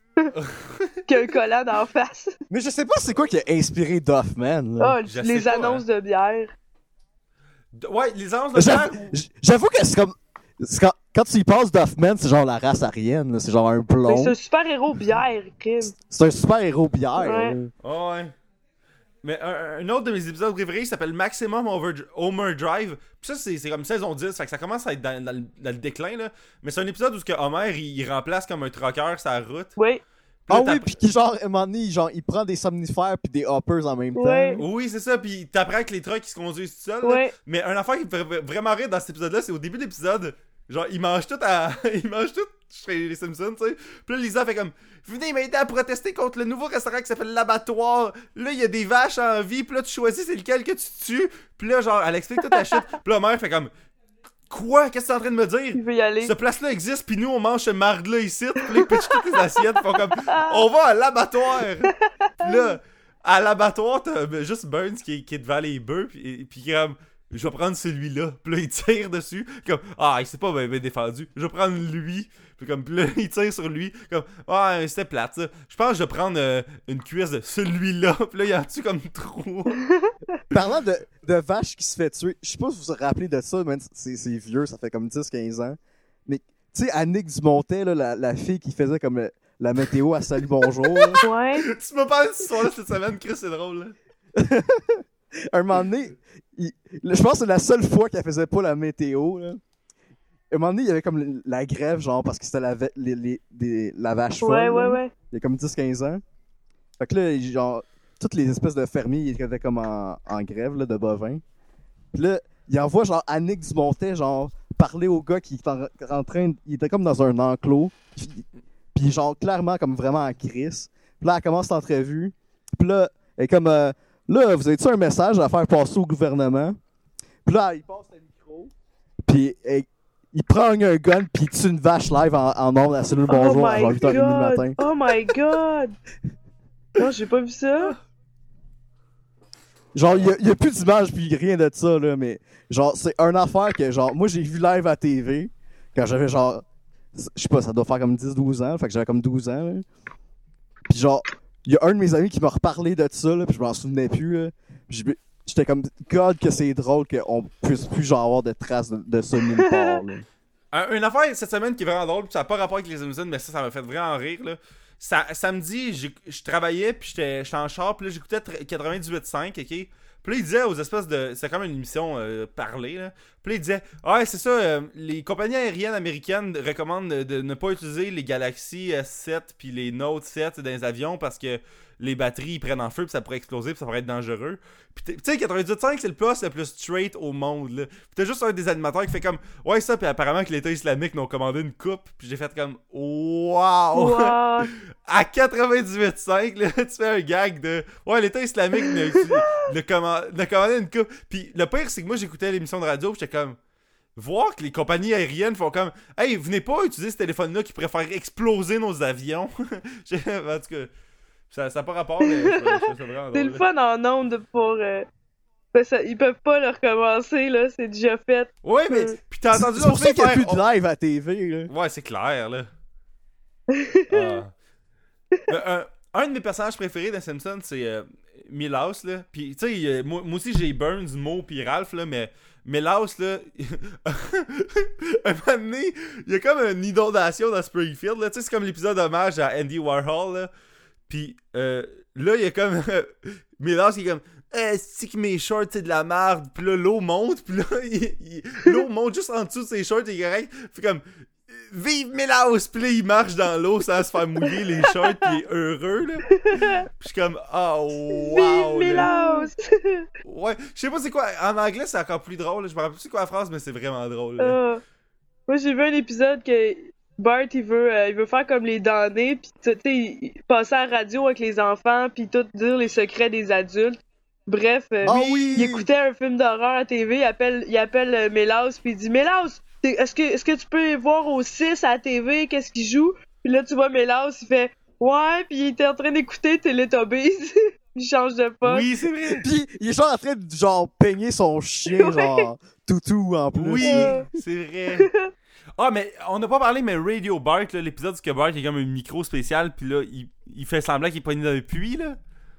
Qu'un collant d'en face. Mais je sais pas c'est quoi qui a inspiré Duffman, là. Ah, Je sais les pas, hein. annonces de bière. D- Ouais, les anges Ah, de J'avoue- terre. j- J'avoue que c'est comme. c'est Quand, quand tu y penses, Duffman, c'est genre la race aryenne, là, c'est genre un Mais blond. C'est un super-héros bière, Kim. C'est un super héros bière. Ouais. là. Ah ouais. Mais un, un autre de mes épisodes préférés il s'appelle Maximum Overdri- Overdrive. Puis ça, c'est c'est comme saison 10. Fait que ça commence à être dans, dans le, dans le déclin. là. Mais c'est un épisode où ce que Homer, il, il remplace comme un trucker sa route. Puis Oui. là, Ah oui, t'appr- puis qui genre, à un moment donné, genre, il prend des somnifères puis des hoppers en même Ouais. temps. Oui, c'est ça. Puis t'apprends que les trucks, ils se conduisent tout seuls. là. Ouais. Mais un affaire qui me fait vra- vraiment rire dans cet épisode-là, c'est au début de l'épisode, genre, ils mangent tout à. ils mangent tout chez les Simpsons, tu sais. Puis là, Lisa fait comme Venez m'aider à protester contre le nouveau restaurant qui s'appelle L'Abattoir. Là, il y a des vaches en vie. Puis là, tu choisis c'est lequel que tu tues. Puis là, genre, elle explique toute la shit. Puis là, mère fait comme Quoi Qu'est-ce que t'es en train de me dire Il veut y aller. ce place-là existe, puis nous on mange ce marde-là ici, puis là ils pitchent toutes les assiettes, ils font comme on va à l'abattoir! Puis là, à l'abattoir, t'as euh, juste Burns qui, est- qui est devant les bœufs, puis, puis qui est comme, je vais prendre celui-là. Puis là, il tire dessus, comme, ah, il s'est pas bien bien défendu, je vais prendre lui. Puis comme, puis là, il tire sur lui, comme, ah, c'était plate, ça. Je pense que je vais prendre euh, une cuisse de celui-là. Puis là, il y en tue comme trois. Parlant de, de vache qui se fait tuer, je sais pas si vous vous rappelez de ça, man, c'est c'est vieux, ça fait comme 10-15 ans. Mais, tu sais, Annick Dumontet, là, la, la fille qui faisait comme le- la météo à Salut Bonjour, là. Ouais. tu me parles de ce soir-là cette semaine, Chris, c'est drôle, là. un moment donné, il- le- je pense que c'est la seule fois qu'elle faisait pas la météo. Là. Un moment donné, il y avait comme le- la grève, genre, parce que c'était la, va- les- les- des- la vache folle. Ouais, ouais, là. ouais. Il y a comme 10-15 ans. Fait que là, il- genre, toutes les espèces de fermiers, ils étaient comme en, en grève, là, de bovins. Puis là, il envoie, genre, Annick Dumontet, genre, parler au gars qui est en, en train... Il était comme dans un enclos. Puis, puis genre, clairement, comme vraiment en crise. Puis là, elle commence l'entrevue. Puis là, elle est comme... euh, là, vous avez-tu un message à faire passer au gouvernement? Puis là, il passe le micro. Puis elle- il prend un gun, puis il tue une vache live en, en ondes à Cellule Bonjour à genre 8h30 god. du matin. Oh my god. Non, j'ai pas vu ça. Genre, il n'y a, plus d'image puis rien de ça, là, mais genre, c'est un affaire que, genre, moi, j'ai vu live à TV quand j'avais, genre, je sais pas, ça doit faire comme 10-12 ans, fait que j'avais comme 12 ans, là. Puis genre, il y a un de mes amis qui m'a reparlé de ça, là, puis je m'en souvenais plus, là. Puis j'ai- j'étais comme, God, que c'est drôle qu'on puisse plus, genre, avoir de traces de, de ça nulle part, là. Un- Euh, une affaire cette semaine qui est vraiment drôle, puis ça n'a pas rapport avec les Simpsons, mais ça, ça m'a fait vraiment rire. Là. Ça, samedi, j'ai- je travaillais, puis j'étais j'étais en char, puis là, j'écoutais tr- 98.5, ok? Puis là, il disait aux espèces de. C'est quand même une émission euh, parlée, là. Puis là, il disait Ouais, c'est ça, euh, les compagnies aériennes américaines recommandent de, de ne pas utiliser les Galaxy S7 puis les Note 7 dans les avions parce que les batteries ils prennent en feu, puis ça pourrait exploser, puis ça pourrait être dangereux. Puis t'es- tu sais, 98.5, c'est le poste le plus straight au monde, là. Puis t'as juste un des animateurs qui fait comme Ouais, ça, puis apparemment que l'État islamique nous ont commandé une coupe. Puis j'ai fait comme Waouh! Wow. À 98.5, là, tu fais un gag de Ouais, l'État islamique ne, ne, comman- ne commandait une coupe. Puis le pire, c'est que moi, j'écoutais l'émission de radio, puis j'étais comme Voir que les compagnies aériennes font comme Hey, venez pas utiliser ce téléphone-là qui préfère exploser nos avions. J'ai- en tout cas, ça n'a pas rapport, mais je- je trouve ça vraiment C'est le drôle. fun en ondes pour. euh, ben, ça- ils peuvent pas le recommencer, là. C'est déjà fait. Ouais, mais. Puis t'as entendu C'est pour l'autre ça qu'il n'y a faire- Euh, plus de live à TV, là. Ouais, c'est clair, là. Ah. Ben, un, un de mes personnages préférés de Simpson, c'est euh, Milhouse, là. Puis, tu sais, euh, moi, moi aussi, j'ai Burns, Mo, puis Ralph, là, mais Milhouse, là, un moment donné, il y a comme une inondation dans Springfield, là. Tu sais, c'est comme l'épisode hommage à Andy Warhol, là. Puis, euh, là, il y a comme... Milhouse qui est comme... Eh, c'est que mes shorts, c'est de la merde. Puis là, l'eau monte. Puis là, il- il- l'eau monte juste en dessous de ses shorts. Il est correct. Fait comme, Vive Milhouse! Puis là, il marche dans l'eau sans se faire mouiller les shorts, puis il est heureux, là. Puis je suis comme, oh, wow! Vive là. Milhouse! Ouais, je sais pas c'est quoi, en anglais, c'est encore plus drôle, là. je me rappelle plus c'est quoi la phrase, mais c'est vraiment drôle. là. Ah. Moi, j'ai vu un épisode que Bart, il veut, euh, il veut faire comme les damnés, puis tu sais, il il passait à la radio avec les enfants, puis tout dire les secrets des adultes. Bref, euh, Oh, Ah il oui! écoutait un film d'horreur à TV, il appelle, il appelle euh, Mélasse, puis il dit Mélasse, t'es- est-ce que, est-ce que tu peux voir au 6 à la TV qu'est-ce qu'il joue Puis là, tu vois Mélasse, il fait Ouais, puis il était en train d'écouter Teletubbies. il change de poste. oui, c'est vrai! Puis il est genre en train de, genre, peigner son chien, Ouais. genre, toutou en plus. Oui, Euh. c'est vrai. Ah, mais on n'a pas parlé, mais Radio Bart, là, l'épisode où que Bart il a comme un micro spécial, puis là, il, il fait semblant qu'il est pogné dans le puits, là.